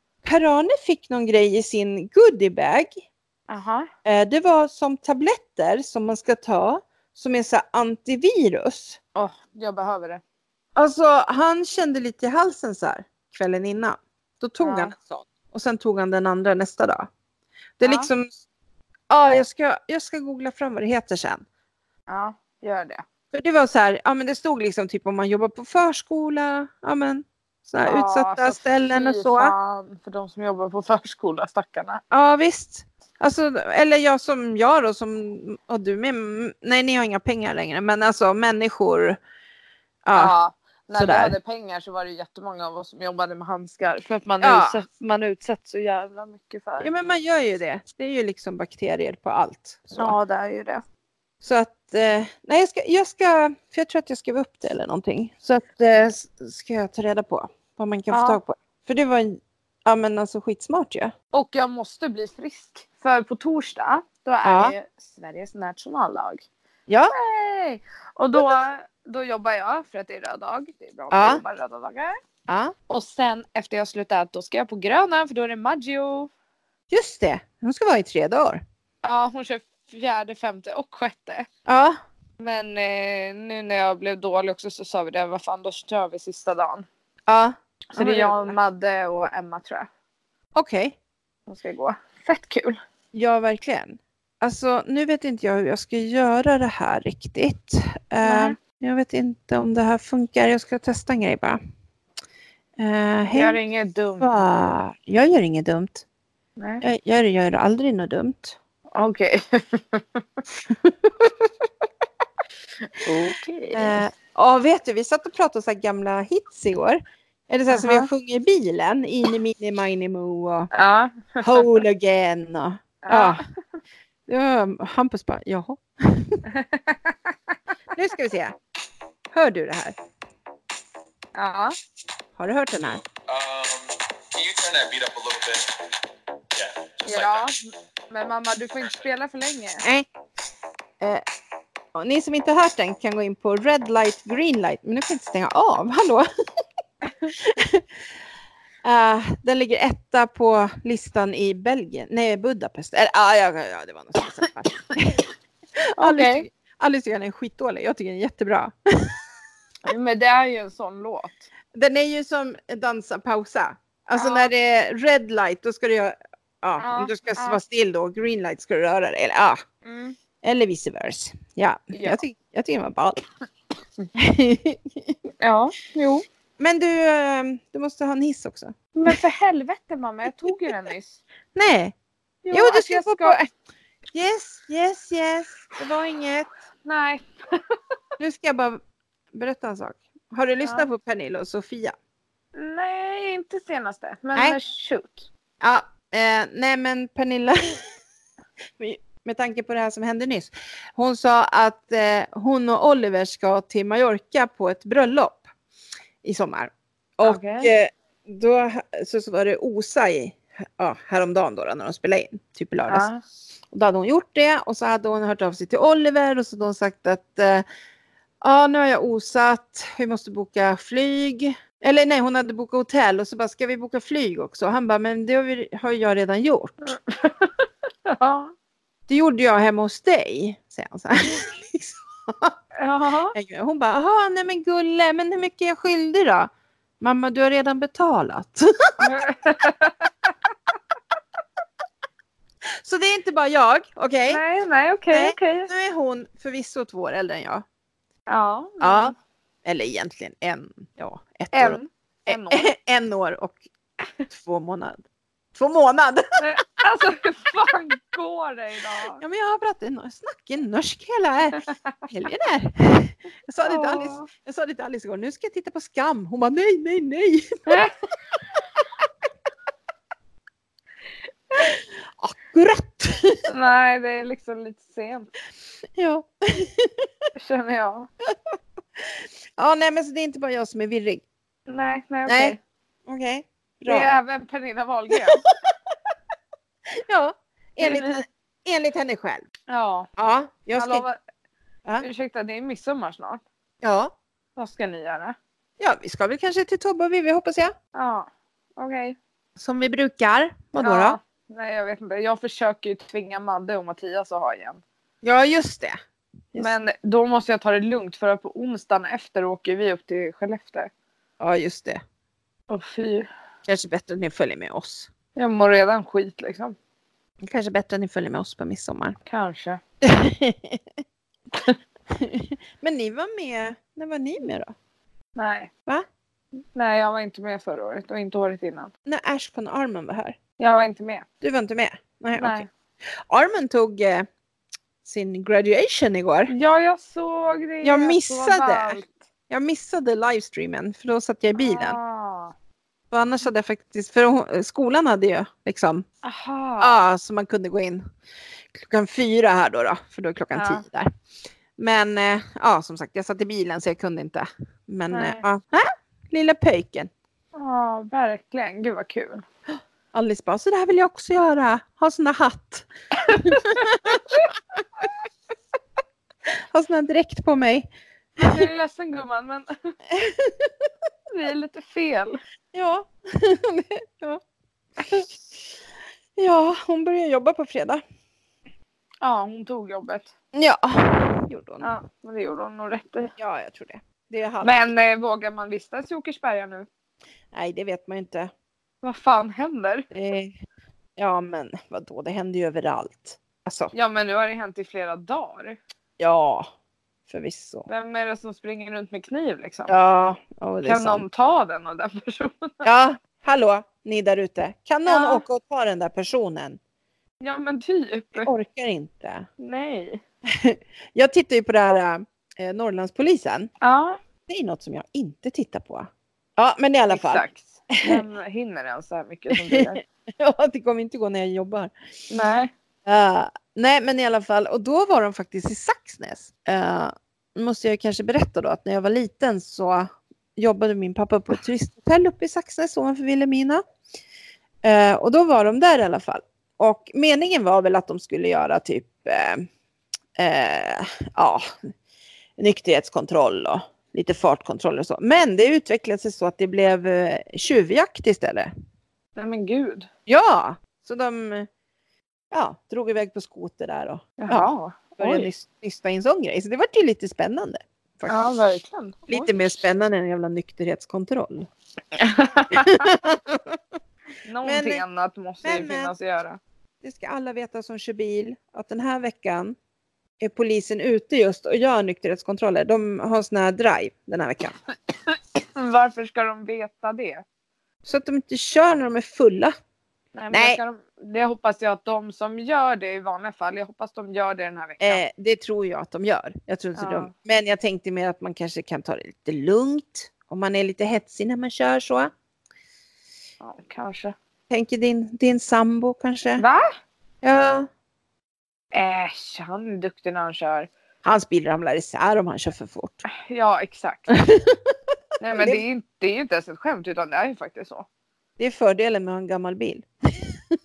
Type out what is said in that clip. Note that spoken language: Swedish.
Per-Arne fick någon grej i sin goodiebag. Aha. Eh, det var som tabletter som man ska ta som är så här antivirus. Åh, jag behöver det. Alltså han kände lite i halsen så här kvällen innan. Då tog Ja. han en sån och sen tog han den andra nästa dag. Det är Ja. liksom, ja jag ska, jag ska googla fram vad det heter sen. Ja, gör det. För det var så här, ja men det stod liksom typ om man jobbar på förskola, ja men så här, Ja, utsatta alltså, ställen och fy så. Fan, för de som jobbar på förskola, stackarna. Ja visst. Alltså, eller jag som jag då, som, och du med, nej ni har inga pengar längre, men alltså människor. Ja, När sådär. vi hade pengar så var det jättemånga av oss som jobbade med handskar. För att man, Ja. utsätts, man utsätts så jävla mycket för. ja men man gör ju det. Det är ju liksom bakterier på allt. Så. ja det är ju det. Så att, eh, nej jag ska, jag ska, för jag tror att jag skrev upp det eller någonting. Så att, eh, s- ska jag ta reda på vad man kan Ja. få tag på. För det var, en- ja men alltså skitsmart ju. Ja. Och jag måste bli frisk. För på torsdag, då är Ja. det Sveriges nationaldag. ja. Yay! Och då, då jobbar jag för att det är röd dag. Det är bra om Ja. jag jobbar röda dagar. Och sen efter jag slutat då ska jag på gröna för då är det Maggio. Just det, hon ska vara i tre dagar. Ja hon kör fjärde, femte och sjätte. Ja. Men eh, nu när jag blev dålig också så sa vi det, vad fan då kör vi sista dagen. Ja. Så det är jag, Madde och Emma tror jag. Okej. som ska gå. Fett kul. Ja, verkligen. Alltså, nu vet inte jag hur jag ska göra det här riktigt. Eh, Nej. jag vet inte om det här funkar. Jag ska testa en grej bara. Eh, hej. Gör inget dumt. Va? Jag gör inget dumt. Nej. Jag, jag gör aldrig något dumt. Okej. Okej. Eh, ja, vet du, vi satt och pratade om så här gamla hits igår. Eller så här som Aha. jag sjunger i bilen. Ini, mini, mini, mo och Ja. Hole again. Och, ja. Ja. Ja, Hampus bara, jaha. nu ska vi se. Hör du det här? Ja. Har du hört den här? Um, can you turn that beat up a little bit? Yeah, just ja. like that. Men mamma, du får inte spela för länge. Nej. Eh, och ni som inte har hört den kan gå in på red light, green light. Men nu kan jag inte stänga av, hallå. Eh, den ligger etta på listan i Belgien, nej Budapest. Eller, ah, ja, ja, ja, det var något sånt. Alice, Okej. Alice tycker den är skitdålig, jag tycker den är jättebra. Men det är ju en sån låt. Den är ju som dansa, pausa. Alltså Ja. när det är red light då ska du göra, ja, Ja, om du ska ja. vara still då, green light ska du röra dig. Eller, ja. Mm. Eller vice versa. Ja, Ja. Jag, tyck, jag tycker den var ball. Ja, jo. Men du, ehm, du måste ha en hiss också. Men för helvete mamma, jag tog ju den nyss. Nej. Jo, du att ska jag få på... Yes, yes, yes. Det var inget. Nej. Nu ska jag bara berätta en sak. Har du lyssnat Ja. på Pernilla och Sofia? Nej, inte senaste. Men Nej. eh, shoot. Ja. Eh, nej, men Pernilla. Med tanke på det här som hände nyss. Hon sa att eh, hon och Oliver ska till Mallorca på ett bröllop i sommar. Och Okej. eh, då så, så var det OSA i, ja, häromdagen då, då när de spelade in. Typ i lördags. Ja. Och då hade hon gjort det och så hade hon hört av sig till Oliver och så hade hon sagt att eh, ja, nu har jag osatt, vi måste boka flyg. Eller nej, hon hade bokat hotell och så bara, ska vi boka flyg också? Och han bara, men det har, vi, har jag redan gjort. Ja. Det gjorde jag hemma hos dig, säger han så här. Liksom. Ja. Hon bara, jaha, nej men gulle, men hur mycket är jag skyldig då? Mamma, du har redan betalat. Så det är inte bara jag, okej? Nej, nej, okej, Nej. okej. Nu är hon förvisso två år äldre än Mm. jag. Ja. Ja. Eller egentligen en, ja, ett år och En. En år. Eh, en år och äh, två månader. Två månader! Alltså hur fan går det idag? Ja, men jag har pratat nor- snackat norsk hela helgen här. Jag sa det till Alice, Åh. jag sa det till Alice igår, nu ska jag titta på Skam. Hon bara nej, nej, nej. Akkurat! Nej, det är liksom lite sent Ja. känner jag. ja, nej men så det är inte bara jag som är virrig. Nej, nej, okej. Nej, Okej. Det Bra. är även Pernilla Wahlgren. Ja, enligt, enligt henne själv. Ja. Ja, jag Jag ska... lovar. Ja. Ursäkta, det är midsommar snart. Ja. Vad ska ni göra? ja, vi ska väl kanske till Tobbe och Vivi hoppas jag. Ja, okej. Som vi brukar. Vadå ja. då? Nej, jag vet inte. Jag försöker ju tvinga Madde och Mattias att ha igen. Ja, just det. Just. Men då måste jag ta det lugnt för att på onsdagen efter åker vi upp till Skellefteå. Ja, just det. Åh fy. Kanske bättre att ni följer med oss. Jag mår redan skit liksom. Kanske bättre att ni följer med oss på midsommar. Kanske. Men ni var med, när var ni med då? Nej. Va? Nej, jag var inte med förra året och inte året innan. När Ashton och Arman var här. Jag var inte med. Du var inte med? Nej, okej. Nej. Arman tog eh, sin graduation igår. Ja, jag såg det. Jag Så missade. ballt. Jag missade livestreamen för då satt jag i bilen. Ah. För annars hade jag faktiskt, för hon, eh, skolan hade ju liksom, Aha. ja, så man kunde gå in klockan fyra här då, då för då är klockan Ja. tio där. Men eh, ja, som sagt, jag satt i bilen så jag kunde inte. Men Nej. eh, ja, Hä? lilla pöjken. Ja, verkligen. Gud vad kul. Alice bara, så det här vill jag också göra. Ha sån här hatt. ha sån här dräkt på mig. Jag är ledsen gumman, men det är lite fel. Ja. ja. Ja, hon börjar jobba på fredag. Ja, hon tog jobbet. Ja, gjorde hon. Ja, men det gjorde hon nog rätt i. Ja, jag tror det. Det är halv... Men eh, vågar man vistas i Åkersberga nu? Nej, det vet man ju inte. Vad fan händer? Eh, Ja men vadå, det händer ju överallt. Alltså, Ja men nu har det hänt i flera dagar. ja. Förvisso. Vem är det som springer runt med kniv liksom? Ja, oh, det är kan sant. någon ta den av den personen? Ja, hallå, ni där ute. Kan någon Ja. åka och ta den där personen? Ja men typ. Jag orkar inte. Nej. Jag tittar ju på det här eh, Norrlandspolisen. Ja, Det är något som jag inte tittar på. Ja, men i alla fall. exakt. Vem hinner ens så här mycket som du gör? Ja, det kommer inte gå när jag jobbar. Nej. Eh, nej, men i alla fall. Och då var de faktiskt i Saxnäs. Eh, nu måste jag kanske berätta då att när jag var liten så jobbade min pappa på ett turisthotell uppe i Saxnäs ovanför Vilhelmina. Eh, och då var de där i alla fall. Och meningen var väl att de skulle göra typ eh, eh, ja, nykterhetskontroll och lite fartkontroll och så. Men det utvecklade sig så att det blev eh, tjuvjakt istället. Nej men gud. Ja, så de eh, ja, drog iväg på skoter där och Jaha. började Oj. nys- nysta i en sån grej. Så det var ju lite spännande. Faktiskt. Ja verkligen. Oj. lite mer spännande än en jävla nykterhetskontroll. Någonting Men- annat måste ju men- men- finnas att göra. Det ska alla veta som kör bil att den här veckan är polisen ute just och gör nykterhetskontroller. De har sån här drive den här veckan. Varför ska de veta det? Så att de inte kör när de är fulla. Nej, men Nej. Ska de, det hoppas jag att de som gör det i vanliga fall, jag hoppas de gör det den här veckan. Eh, det tror jag att de gör. Jag tror inte Ja. de. Men jag tänkte mer att man kanske kan ta det lite lugnt. Om man är lite hetsig när man kör så. Ja, kanske. Tänker din, din sambo kanske? Va? Ja. Äsch, han är duktig när han kör. Hans bil ramlar isär om han kör för fort. Ja, exakt. Nej, men det är, inte, det är ju inte ens ett skämt, utan det är ju faktiskt så. Det är fördelen med att ha en gammal bil.